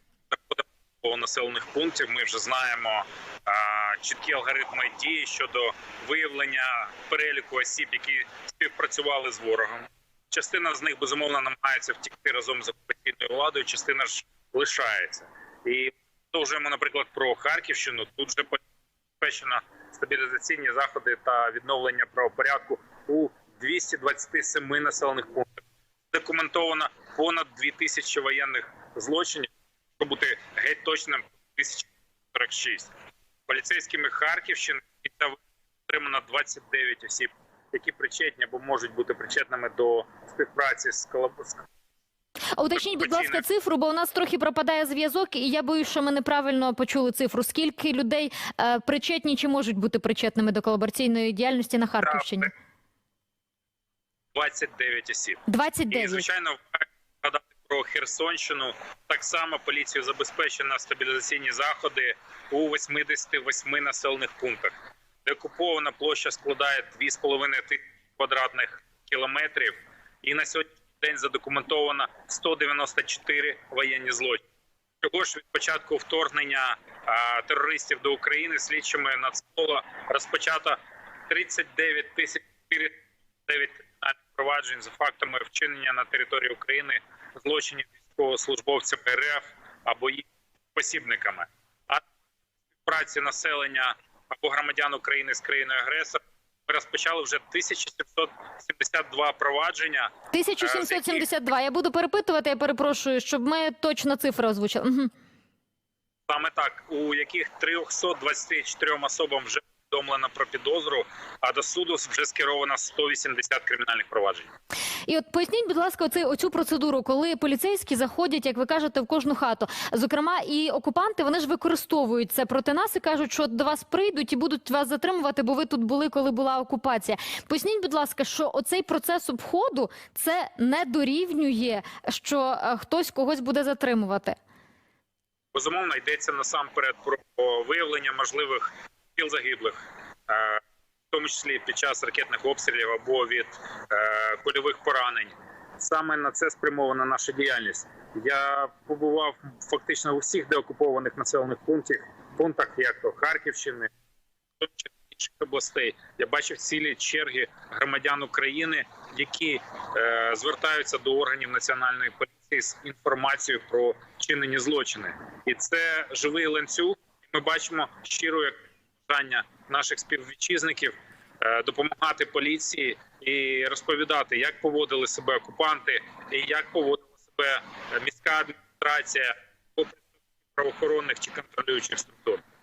По населених пунктів ми вже знаємо чіткі алгоритми дії щодо виявлення переліку осіб, які співпрацювали з ворогом. Частина з них безумовно намагається втікти разом з окупаційною владою, частина ж лишається. І продовжуємо, наприклад, про Харківщину. Тут вже забезпечено стабілізаційні заходи та відновлення правопорядку у 227 населених пунктах. Документовано понад 2000 воєнних злочинів, щоб бути геть точним 1046. Поліцейськими Харківщини отримано 29 осіб, які причетні або можуть бути причетними до співпраці з колаб- А Уточніть, будь ласка, цифру, бо у нас трохи пропадає зв'язок, і я боюсь, що ми неправильно почули цифру. Скільки людей е, причетні чи можуть бути причетними до колабораційної діяльності на Харківщині? 29 осіб. І звичайно, про Херсонщину. Так само поліцію забезпечено стабілізаційні заходи у 88 населених пунктах. Деокупована площа складає 2,5 тисячі квадратних кілометрів. І на сьогоднішній день задокументовано 194 воєнні злочини. Цього ж від початку вторгнення терористів до України слідчими Нацпола розпочато 39 тисяч 409 кримінальних проваджень за фактами вчинення на території України злочинів військовослужбовцями РФ або їх посібниками. А співпраці населення або громадян України з країною агресором ми розпочали вже 1772 провадження. 1772. Я буду перепитувати, я перепрошую, щоб ми точно цифри озвучили. Угу. Саме так, у яких 324 особам вже повідомлено про підозру, а до суду вже скеровано 180 кримінальних проваджень. І от поясніть, будь ласка, оцей, оцю процедуру, коли поліцейські заходять, як ви кажете, в кожну хату. Зокрема, і окупанти вони ж використовують це проти нас і кажуть, що до вас прийдуть і будуть вас затримувати, бо ви тут були, коли була окупація. Поясніть, будь ласка, що оцей процес обходу це не дорівнює, що е, хтось когось буде затримувати. Безумовно, йдеться насамперед про виявлення можливих тіл загиблих, е, в тому числі під час ракетних обстрілів або від е, кульових поранень. Саме на це спрямована наша діяльність. Я побував фактично у всіх деокупованих населених пунктах, пунктах, як то Харківщини, інших областей. Я бачив цілі черги громадян України, які е, звертаються до органів національної поліції з інформацією про вчинені злочини, і це живий ланцюг. Ми бачимо щире бажання наших співвітчизників е, допомагати поліції і розповідати, як поводили себе окупанти, і як поводила себе е, міська адміністрація правоохоронних чи контролюючих структур.